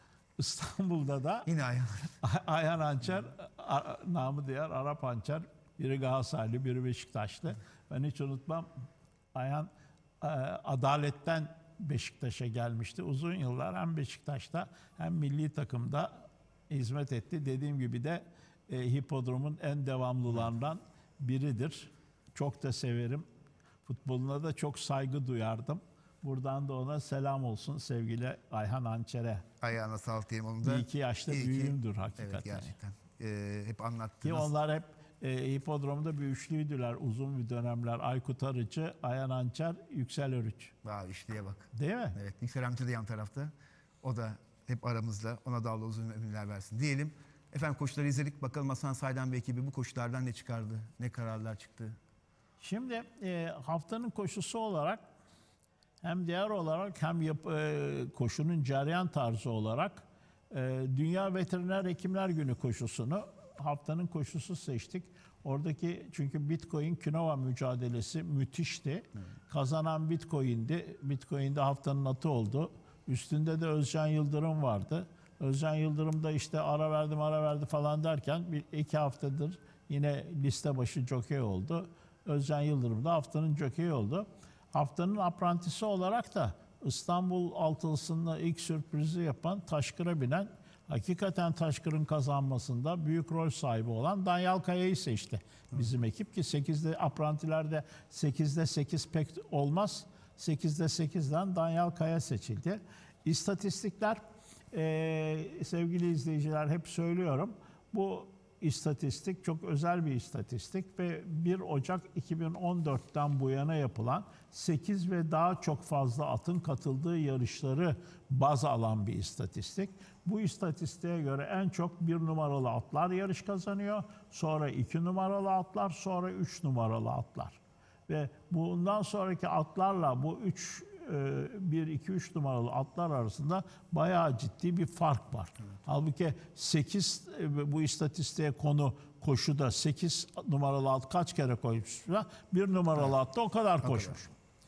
İstanbul'da da Yine Ayhan. Ayhan Hançer, a- namı diğer Arap Hançer. Biri Galatasaraylı, biri Beşiktaşlı. Ben hiç unutmam. Ayhan e, adaletten Beşiktaş'a gelmişti. Uzun yıllar hem Beşiktaş'ta hem milli takımda hizmet etti. Dediğim gibi de e, hipodromun en devamlılarından biridir. Çok da severim. Futboluna da çok saygı duyardım. Buradan da ona selam olsun sevgili Ayhan Hançer'e. Ayağına sağlık diyeyim onu da. İyi ki yaşta İyi ki- büyüğümdür hakikaten. Evet gerçekten. Ee, hep anlattınız. Ki onlar hep e, hipodromda bir üçlüydüler uzun bir dönemler. Aykut Arıcı, Ayhan Ançer, Yüksel Örüç. Vay üçlüye bak. Değil mi? Evet. Yüksel amca da yan tarafta. O da hep aramızda. Ona da Allah uzun ömürler versin. Diyelim. Efendim koşuları izledik. Bakalım Hasan Saydan ve ekibi bu koşulardan ne çıkardı? Ne kararlar çıktı? Şimdi e, haftanın koşusu olarak hem diğer olarak hem yap- e, koşunun ceryan tarzı olarak e, Dünya Veteriner Hekimler Günü koşusunu haftanın koşusu seçtik. Oradaki çünkü Bitcoin Kinova mücadelesi müthişti. Kazanan Bitcoin'di. Bitcoin'de haftanın atı oldu. Üstünde de Özcan Yıldırım vardı. Özcan Yıldırım da işte ara verdim ara verdi falan derken bir iki haftadır yine liste başı jokey oldu. Özcan Yıldırım da haftanın jokeyi oldu. Haftanın aprantisi olarak da İstanbul altılısında ilk sürprizi yapan Taşkır'a binen hakikaten Taşkır'ın kazanmasında büyük rol sahibi olan Danyal Kaya'yı seçti bizim ekip ki 8'de aprantilerde 8'de 8 pek olmaz. 8'de 8'den Danyal Kaya seçildi. İstatistikler eee, sevgili izleyiciler hep söylüyorum. Bu istatistik çok özel bir istatistik ve 1 Ocak 2014'ten bu yana yapılan 8 ve daha çok fazla atın katıldığı yarışları baz alan bir istatistik. Bu istatistiğe göre en çok 1 numaralı atlar yarış kazanıyor. Sonra 2 numaralı atlar, sonra 3 numaralı atlar. Ve bundan sonraki atlarla bu 3 1 2 3 numaralı atlar arasında bayağı ciddi bir fark var. Halbuki 8 bu istatistiğe konu koşuda 8 numaralı at kaç kere koşmuşsa bir numaralı at da o kadar koşmuş.